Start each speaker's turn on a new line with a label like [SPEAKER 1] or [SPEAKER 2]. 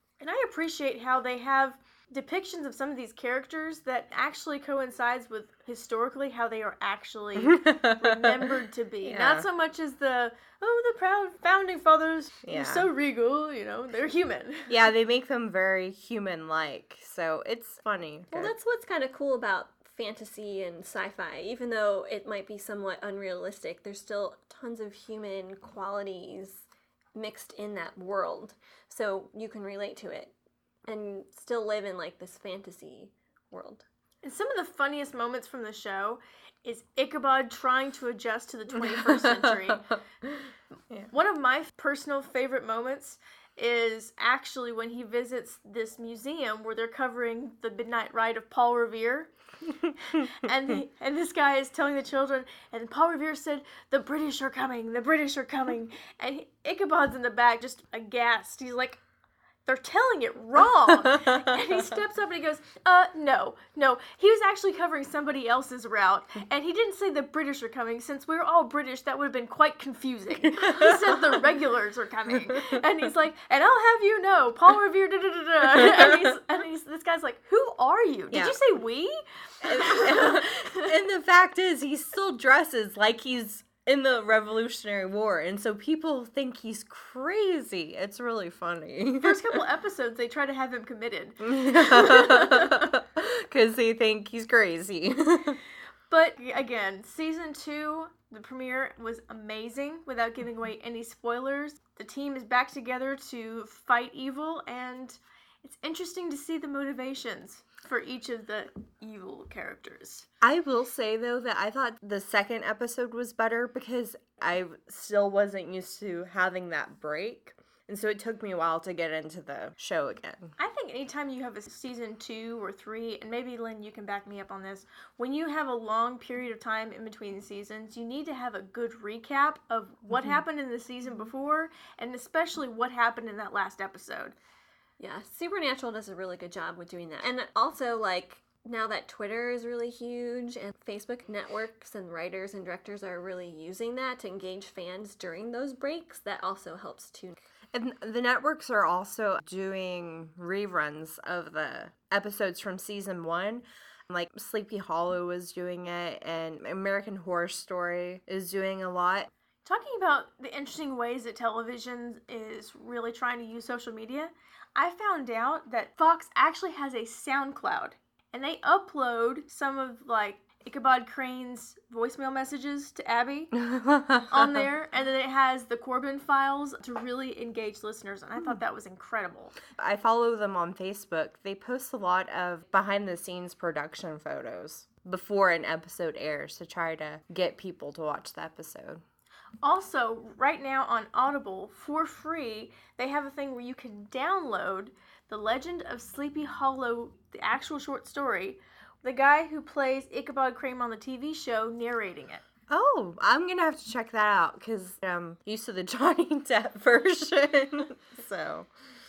[SPEAKER 1] And I appreciate how they have depictions of some of these characters that actually coincides with historically how they are actually remembered to be.
[SPEAKER 2] Yeah.
[SPEAKER 1] Not so much as the oh the proud founding fathers
[SPEAKER 2] Yeah.
[SPEAKER 1] were so regal, you know, they're human.
[SPEAKER 2] yeah, they make them very human-like, so it's funny.
[SPEAKER 3] Well, that's what's kind of cool about fantasy and sci-fi. Even though it might be somewhat unrealistic, there's still tons of human qualities mixed in that world, so you can relate to it and still live in like this fantasy world.
[SPEAKER 1] And some of the funniest moments from the show is Ichabod trying to adjust to the 21st century. One of my personal favorite moments is actually when he visits this museum where they're covering the midnight ride of Paul Revere. and the, and this guy is telling the children, and Paul Revere said, "The British are coming, the British are coming," and he, Ichabod's in the back, just aghast. He's like, "They're telling it wrong," and he steps up and he goes, "Uh, no, no. He was actually covering somebody else's route, and he didn't say the British are coming. Since we're all British, that would have been quite confusing. He said the regulars are coming, and he's like, and I'll have you know, Paul Revere, da da da da, and he's and he's this guy's like, who are you? Did
[SPEAKER 2] Yeah.
[SPEAKER 1] you say we?
[SPEAKER 2] and the fact is, he still dresses like he's in the Revolutionary War, and so people think he's crazy. It's really funny.
[SPEAKER 1] First couple episodes, they try to have him committed.
[SPEAKER 2] Because they think he's crazy.
[SPEAKER 1] But again, season two, the premiere was amazing without giving away any spoilers. The team is back together to fight evil, and it's interesting to see the motivations for each of the evil characters.
[SPEAKER 2] I will say though that I thought the second episode was better because I still wasn't used to having that break. And so it took me a while to get into the show again.
[SPEAKER 1] I think anytime you have a season two or three, and maybe Lynn, you can back me up on this, when you have a long period of time in between seasons, you need to have a good recap of what mm-hmm. happened in the season before, and especially what happened in that last episode.
[SPEAKER 3] Yeah, Supernatural does a really good job with doing that. And also, like, now that Twitter is really huge and Facebook networks and writers and directors are really using that to engage fans during those breaks, that also helps too.
[SPEAKER 2] And the networks are also doing reruns of the episodes from season one. Like Sleepy Hollow is doing it, and American Horror Story is doing a lot.
[SPEAKER 1] Talking about the interesting ways that television is really trying to use social media, I found out that Fox actually has a SoundCloud and they upload some of like Ichabod Crane's voicemail messages to Abby on there, and then it has the Corbin files to really engage listeners, and I thought that was incredible.
[SPEAKER 2] I follow them on Facebook. They post a lot of behind the scenes production photos before an episode airs to try to get people to watch the episode.
[SPEAKER 1] Also, right now on Audible for free, they have a thing where you can download The Legend of Sleepy Hollow, the actual short story, the guy who plays Ichabod Crane on the TV show narrating it.
[SPEAKER 2] Oh, I'm gonna have to check that out because I'm used to the Johnny Depp version. so,